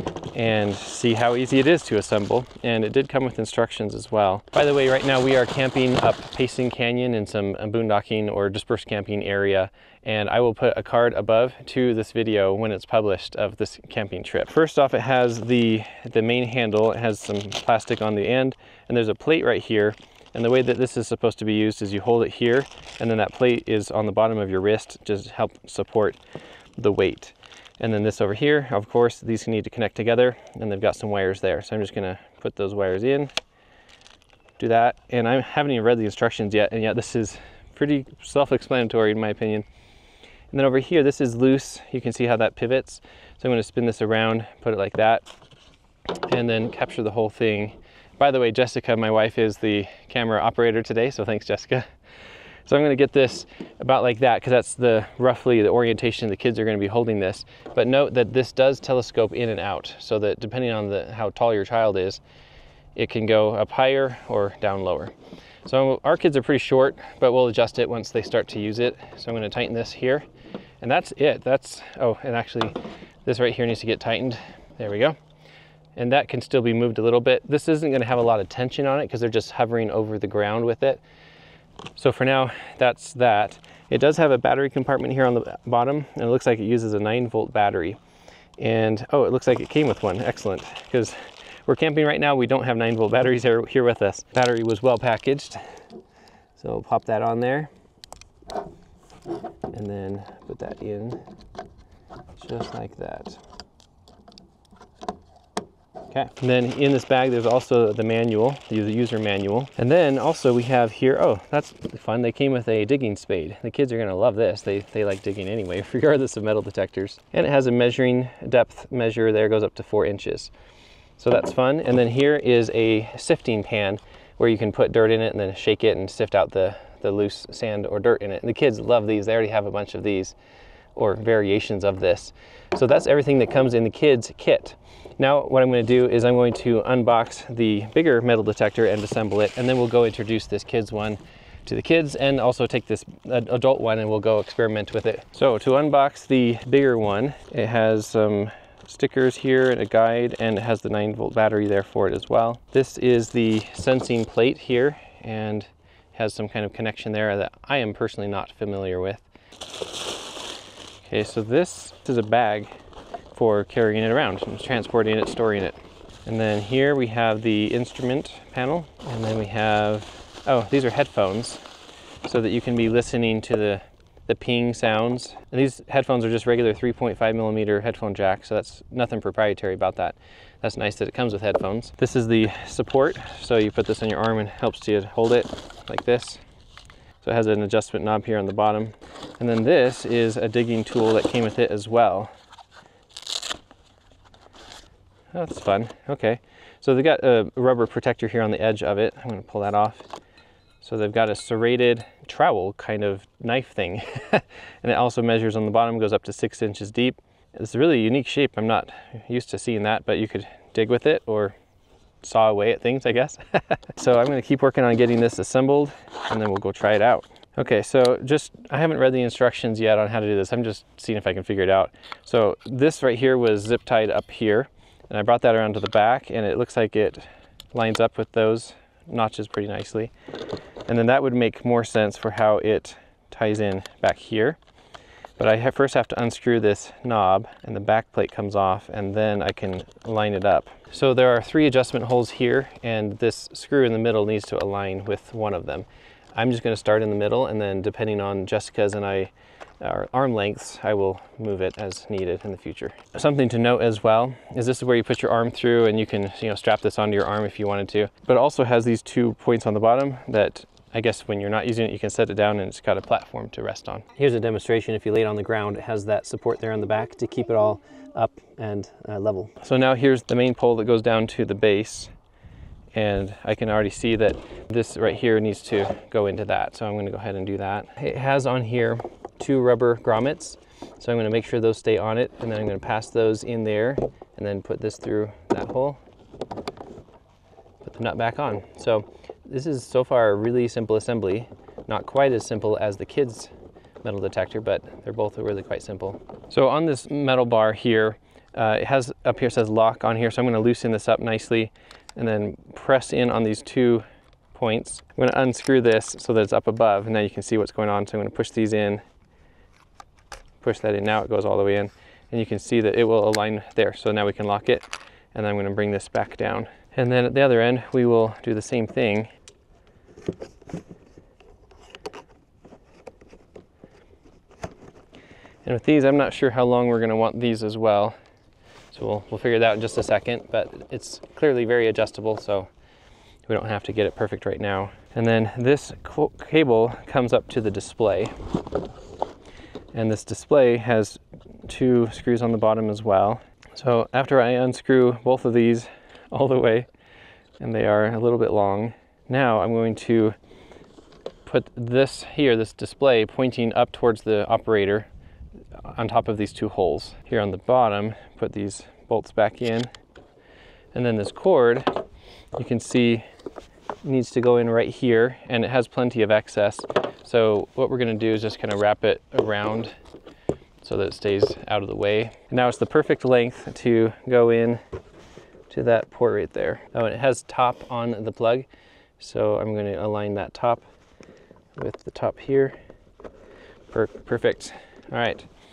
and see how easy it is to assemble. And it did come with instructions as well. By the way, right now we are camping up Payson Canyon in some boondocking or dispersed camping area. And I will put a card above to this video when it's published of this camping trip. First off, it has the, the main handle. It has some plastic on the end and there's a plate right here. And the way that this is supposed to be used is you hold it here and then that plate is on the bottom of your wrist, just help support the weight. And then this over here, of course, these need to connect together and they've got some wires there. So I'm just gonna put those wires in, do that. And I haven't even read the instructions yet, and yet this is pretty self-explanatory in my opinion. And then over here, this is loose. You can see how that pivots. So I'm gonna spin this around, put it like that, and then capture the whole thing. By the way, Jessica, my wife, is the camera operator today, so thanks, Jessica. So I'm gonna get this about like that because that's the roughly the orientation the kids are gonna be holding this. But note that this does telescope in and out so that depending on the, how tall your child is, it can go up higher or down lower. So our kids are pretty short, but we'll adjust it once they start to use it. So I'm gonna tighten this here and that's it. That's, oh, and actually this right here needs to get tightened. There we go. And that can still be moved a little bit. This isn't gonna have a lot of tension on it because they're just hovering over the ground with it. So for now, that's that. It does have a battery compartment here on the bottom, and it looks like it uses a 9 volt battery. And, oh, it looks like it came with one. Excellent, because we're camping right now. We don't have 9 volt batteries here, here with us. Battery was well packaged. So pop that on there. And then put that in just like that. Okay, and then in this bag, there's also the manual, the user manual. And then also we have here, oh, that's fun. They came with a digging spade. The kids are gonna love this. They, they like digging anyway, regardless of metal detectors. And it has a measuring depth measure there, goes up to four inches. So that's fun. And then here is a sifting pan where you can put dirt in it and then shake it and sift out the, the loose sand or dirt in it. And the kids love these. They already have a bunch of these or variations of this. So that's everything that comes in the kids kit. Now what I'm going to do is I'm going to unbox the bigger metal detector and assemble it and then we'll go introduce this kids one to the kids and also take this adult one and we'll go experiment with it. So to unbox the bigger one, it has some stickers here and a guide and it has the 9 volt battery there for it as well. This is the sensing plate here and has some kind of connection there that I am personally not familiar with. Okay, so this is a bag for carrying it around, transporting it, storing it. And then here we have the instrument panel, and then we have, oh, these are headphones, so that you can be listening to the, the ping sounds. And these headphones are just regular 3.5 millimeter headphone jack, so that's nothing proprietary about that. That's nice that it comes with headphones. This is the support, so you put this on your arm and helps you hold it like this. So it has an adjustment knob here on the bottom. And then this is a digging tool that came with it as well. That's fun. Okay. So they've got a rubber protector here on the edge of it. I'm going to pull that off. So they've got a serrated trowel kind of knife thing. and it also measures on the bottom, goes up to six inches deep. It's a really unique shape. I'm not used to seeing that, but you could dig with it or saw away at things, I guess. so I'm gonna keep working on getting this assembled and then we'll go try it out. Okay, so just, I haven't read the instructions yet on how to do this. I'm just seeing if I can figure it out. So this right here was zip tied up here and I brought that around to the back and it looks like it lines up with those notches pretty nicely. And then that would make more sense for how it ties in back here. But I first have to unscrew this knob and the back plate comes off and then I can line it up. So there are three adjustment holes here and this screw in the middle needs to align with one of them. I'm just gonna start in the middle and then depending on Jessica's and I or arm lengths, I will move it as needed in the future. Something to note as well is this is where you put your arm through and you can you know strap this onto your arm if you wanted to. But it also has these two points on the bottom that I guess when you're not using it, you can set it down and it's got a platform to rest on. Here's a demonstration. If you lay it on the ground, it has that support there on the back to keep it all up and uh, level. So now here's the main pole that goes down to the base and I can already see that this right here needs to go into that. So I'm gonna go ahead and do that. It has on here two rubber grommets. So I'm gonna make sure those stay on it and then I'm gonna pass those in there and then put this through that hole, put the nut back on. So this is so far a really simple assembly, not quite as simple as the kids metal detector, but they're both really quite simple. So on this metal bar here, uh, it has up here says lock on here, so I'm going to loosen this up nicely and then press in on these two points. I'm going to unscrew this so that it's up above, and now you can see what's going on. So I'm going to push these in, push that in. Now it goes all the way in, and you can see that it will align there. So now we can lock it, and I'm going to bring this back down. And then at the other end, we will do the same thing and with these, I'm not sure how long we're going to want these as well. So we'll, we'll figure that out in just a second, but it's clearly very adjustable, so we don't have to get it perfect right now. And then this cable comes up to the display. And this display has two screws on the bottom as well. So after I unscrew both of these all the way, and they are a little bit long, now I'm going to put this here, this display, pointing up towards the operator on top of these two holes. Here on the bottom, put these bolts back in. And then this cord, you can see needs to go in right here and it has plenty of excess. So what we're gonna do is just kind of wrap it around so that it stays out of the way. Now it's the perfect length to go in to that port right there. Oh, and it has top on the plug. So I'm going to align that top with the top here. Per perfect. All right.